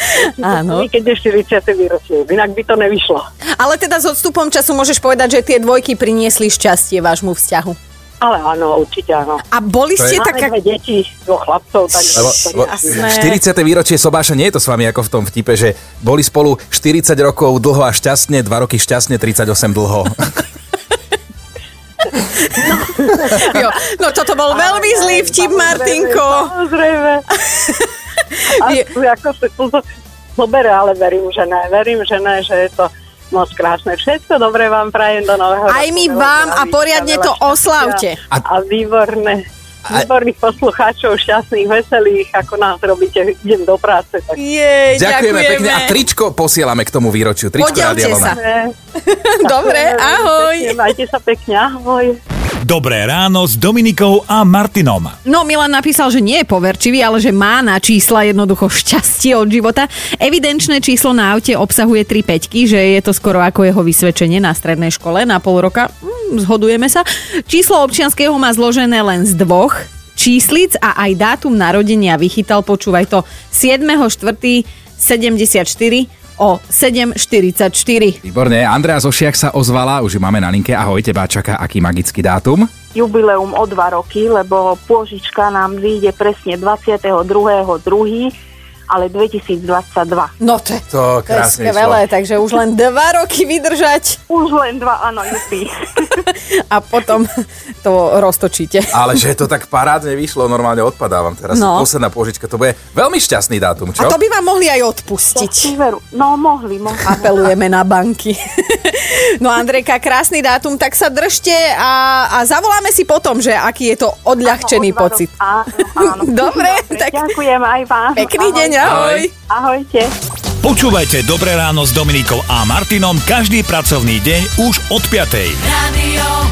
Áno. prvý, Keď je 40. výročie, inak by to nevyšlo. Ale teda s odstupom času môžeš povedať, že tie dvojky priniesli šťastie vášmu vzťahu. Ale áno, určite áno. A boli To je- ste Máme taká... dve deti, dvoch chlapcov, tak... Lebo, to lebo Jasné. 40. výročie Sobáša nie je to s vami ako v tom vtipe, že boli spolu 40 rokov dlho a šťastne, 2 roky šťastne, 38 dlho. Jo, no toto bol veľmi zlý vtip, Samozrejme, Martinko. Samozrejme. A Je- tu ako si to zo- zoberie, ale verím, že ne. Verím, že ne, že je to moc krásne. Všetko dobre vám prajem do nového Aj roku, my veľa vám a zdravia, poriadne veľa to šťastia oslavte. A, a výborné. A- Výborných poslucháčov, šťastných, veselých, ako nás robíte, idem do práce. Tak... Jej, Ďakujeme, ďakujeme. pekne a tričko posielame k tomu výročiu. Tričko Podielte Rádia Vlna. sa. Dobre, Ďakujeme veľmi ahoj. pekne, Majte sa pekne, ahoj. Dobré ráno s Dominikou a Martinom. No, Milan napísal, že nie je poverčivý, ale že má na čísla jednoducho šťastie od života. Evidenčné číslo na aute obsahuje tri peťky, že je to skoro ako jeho vysvedčenie na strednej škole na pol roka. Mm, zhodujeme sa. Číslo občianského má zložené len z dvoch číslic a aj dátum narodenia vychytal, počúvaj to, 7.4.74 o 7.44. Výborne, Andrea Zošiak sa ozvala, už ju máme na linke. Ahoj, teba čaká aký magický dátum? jubileum o dva roky, lebo pôžička nám vyjde presne 22.2., ale 2022. No to, je- To to je krásne skvelé, takže už len dva roky vydržať Už len dva, áno, jupi. a potom to roztočíte. Ale že to tak parádne vyšlo, normálne odpadávam teraz. No. Posledná pôžička, to bude veľmi šťastný dátum, čo? A to by vám mohli aj odpustiť. Veru, no mohli, mohli. Apelujeme na banky. No Andrejka, krásny dátum, tak sa držte a, a zavoláme si potom, že aký je to odľahčený Áno, o dva pocit. roky, Áno, áno. Dobre, tak Ďakujem aj vám. pekný deň, ahoj. Ahoj. Ahojte. Počúvajte Dobré ráno s Dominikou a Martinom každý pracovný deň už od 5. Radio